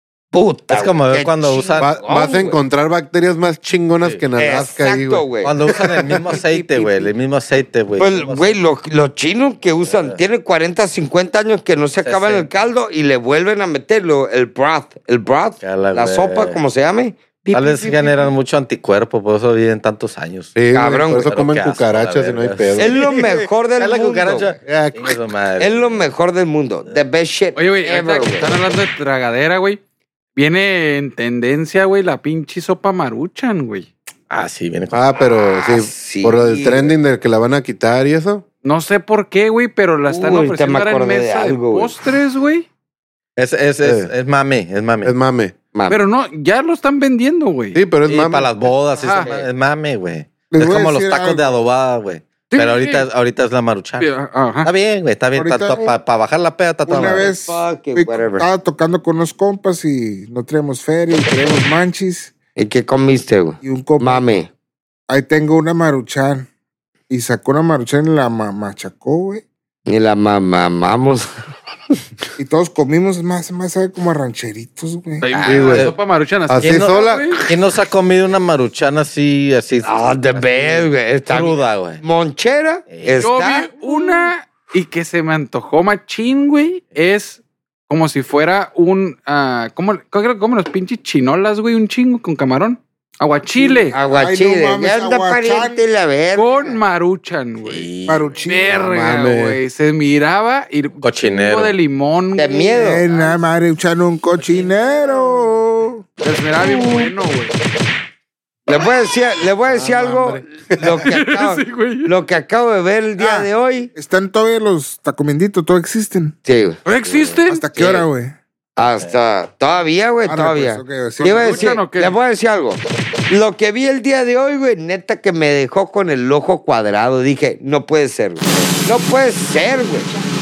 puta. Es como güey, ver qué cuando usan- Va- chingón, vas a güey. encontrar bacterias más chingonas que en Alaska ahí, Exacto, güey. güey. Cuando usan el mismo aceite, güey. El mismo aceite, güey. Pues, Mismo güey, lo- los chinos que Eh. usan tienen 40, 50 años que no se acaban el 60. caldo y le vuelven a meterlo, el broth, el broth, Ya la la, ve. sopa, como se llame. aceite. Tal vez generan mucho anticuerpo, por eso viven tantos años. Sí, güey, Cabrón, por eso pero comen qué asco, cucarachas la y no hay verga. pedo. Es lo mejor del Ya la mundo. cucaracha. güey. Ah, Chingue su madre. Es lo mejor del mundo. The best shit Oye, güey, ahorita ever, que güey. están hablando de tragadera, güey. Viene en tendencia, güey, la pinche sopa maruchan, güey. Ah, sí, viene con. Ah, pero Ah, sí, sí, por lo güey. del trending del que la van a quitar y eso. No sé por qué, güey, pero la están Uy, ahorita ofreciendo me ahora en acordé de mesa de algo, güey. postres, güey. Es, es, es, Eh. es mame, es mame. Es mame. Mame. Pero no, ya lo están vendiendo, güey. Sí, pero es Sí, mame. para las bodas, Ajá. es, es mame, güey. Les Es voy a como los decir tacos algo. de adobada, güey. pero ahorita, ahorita es la maruchana. Está Ajá. bien, güey, está bien. Ahorita- Para bajar la peda está toda Una madre. vez Fuck it, fui- whatever. estaba tocando con unos compas y no traíamos feria, y traíamos manchis ¿Y qué comiste, güey? y un compa. Mame. Ahí tengo una maruchan. Y sacó una maruchan y la ma- machacó, güey. Ni la ma- mamamos. Y todos comimos más, más, sabe como a rancheritos, güey. Sí, güey. Sopa maruchana. Así ¿Quién sola. güey? ¿Quién nos ha comido una maruchana así, así? Ah, the best, güey. Está Cruda, güey. Monchera Eh, Yo está. vi una y que se me antojó machín, güey. Es como si fuera un. ah, ¿cómo, cómo- cómo los pinches chinolas, güey? Un chingo con camarón. Aguachile. ah, Ay, Aguachile. no mames, ya anda aguachán. pariente la verga. Con maruchan, güey. Sí. Maruchan. Verga, mames. güey. Se miraba y. un Cochinero. chingo de limón, De güey. miedo. En la maruchan un cochinero. Se miraba bien bueno, güey. Le voy a decir, le voy a decir algo. Lo que, acabo, Sí, güey. lo que acabo de ver el día Ah. de hoy. Están todavía los tacomenditos, todos existen. Sí, güey. ¿No existen? ¿Hasta qué Sí. hora, güey? Eh. Hasta. Todavía, güey, Arre, todavía. pues, ok, sí. Te iba a ¿Maruchan decir, o qué? les voy a decir algo. Lo que vi el día de hoy, güey, neta que me dejó con el ojo cuadrado. Dije, no puede ser, güey. No puede ser, güey.